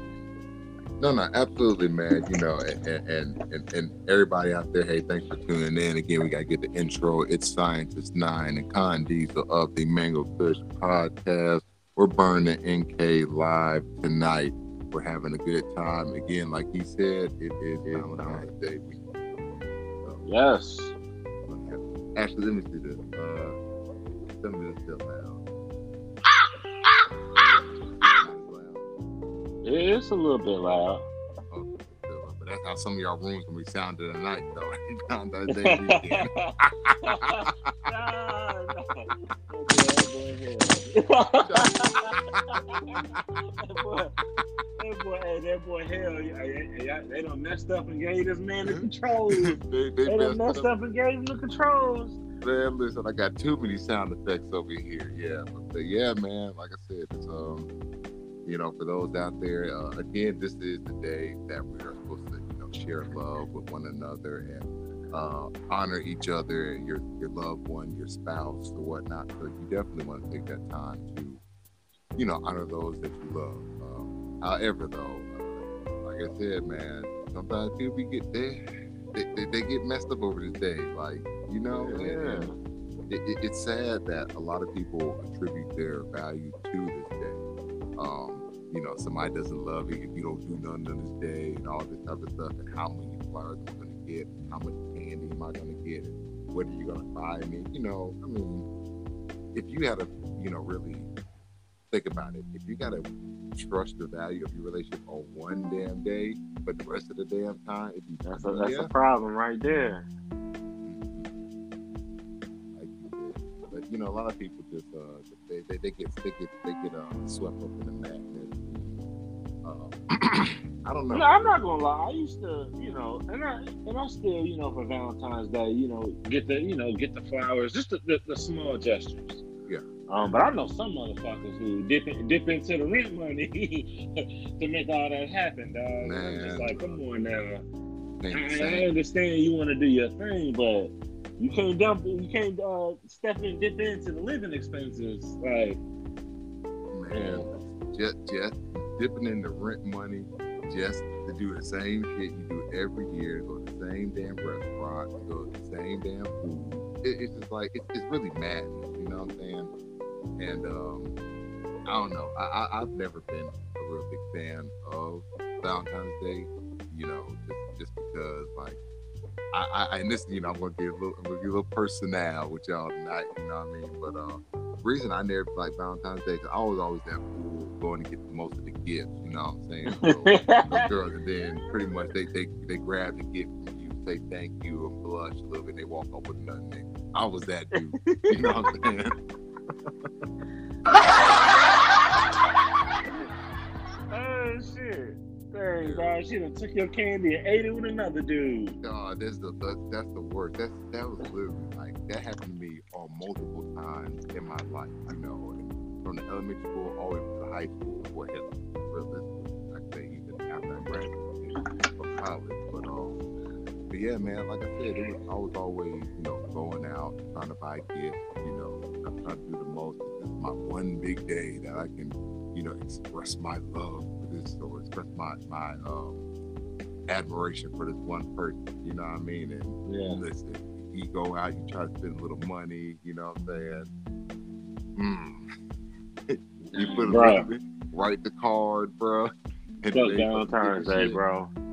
No, no, absolutely, man. You know, and, and and and everybody out there, hey, thanks for tuning in. Again, we gotta get the intro. It's Scientist Nine and Con Diesel of the Mango Kush podcast. We're burning NK live tonight. We're having a good time. Again, like he said, it is Valentine's Day week. So, Yes. actually, let me see this. Uh, some of this still It's a little bit loud. Okay, so, how some of y'all rooms gonna be sounded at night though. Day weekend. that boy, that boy, hey, that boy, hell, hey, hey, they done messed up and gave this man the controls. they, They they done messed messed up. up and gave him the controls. Man, listen, I got too many sound effects over here. Yeah, but, but yeah, man, like I said, it's um, you know, for those out there, uh, again, this is the day that we are supposed to, you know, share love with one another and uh, honor each other, your your loved one, your spouse, or whatnot. So you definitely want to take that time to, you know, honor those that you love. Um, however, though, uh, like I said, man, sometimes people get there, they, they, they get messed up over this day, like you know. Yeah. and it, it, it's sad that a lot of people attribute their value to this day. Um, you know, somebody doesn't love you if you don't do nothing on this day and all this type of stuff, and how many flowers am I going to get, how much candy am I going to get, what are you going to buy me? You know, I mean, if you had to, you know, really think about it, if you got to trust the value of your relationship on one damn day, but the rest of the damn time, it'd be That's a, that's yeah. a problem right there. like you. But you know, a lot of people just uh, they, they, they get they get they get uh, swept up in the madness. Uh, I don't know. No, I'm not gonna lie. I used to, you know, and I and I still, you know, for Valentine's Day, you know, get the, you know, get the flowers, just the, the, the small gestures. Yeah. Um, but I know some motherfuckers who dip in, dip into the rent money to make all that happen, dog. And I'm just like, come on now. I, I understand you want to do your thing, but you can't dump, you can't uh, step in, dip into the living expenses. Like, Man, just just dipping in the rent money just to do the same shit you do every year, go to the same damn restaurant, go to the same damn food. It, it's just like it's, it's really madness, you know what I'm saying? And um, I don't know. I, I I've never been a real big fan of Valentine's Day, you know, just just because like. I, I and this, you know, I'm gonna get a little, I'm gonna get a little personnel with y'all tonight. You know what I mean? But uh, reason I never like Valentine's Day because I was always that fool going to get most of the gifts. You know what I'm saying? So, girls, and then pretty much they they they grab the gift from you, say thank you, and blush a little bit, and they walk off with nothing. I was that dude. You know what I'm saying? oh shit. Dang, dog, she done took your candy and ate it with another dude. God, that's the, that's the worst. That's that was literally like that happened to me on multiple times in my life. You know, from the elementary school all the way to high school. Before hell, realistically, I say even after I graduated from college. But um, but yeah, man, like I said, it was I was always you know going out trying to buy gifts. You know, I'm trying to do the most. This is my one big day that I can you know express my love this or express my my um admiration for this one person. You know what I mean? And Yeah. listen, you go out, you try to spend a little money. You know what I'm saying? Mm. you put a write the card, bro. They fucking Valentine's Day, bro.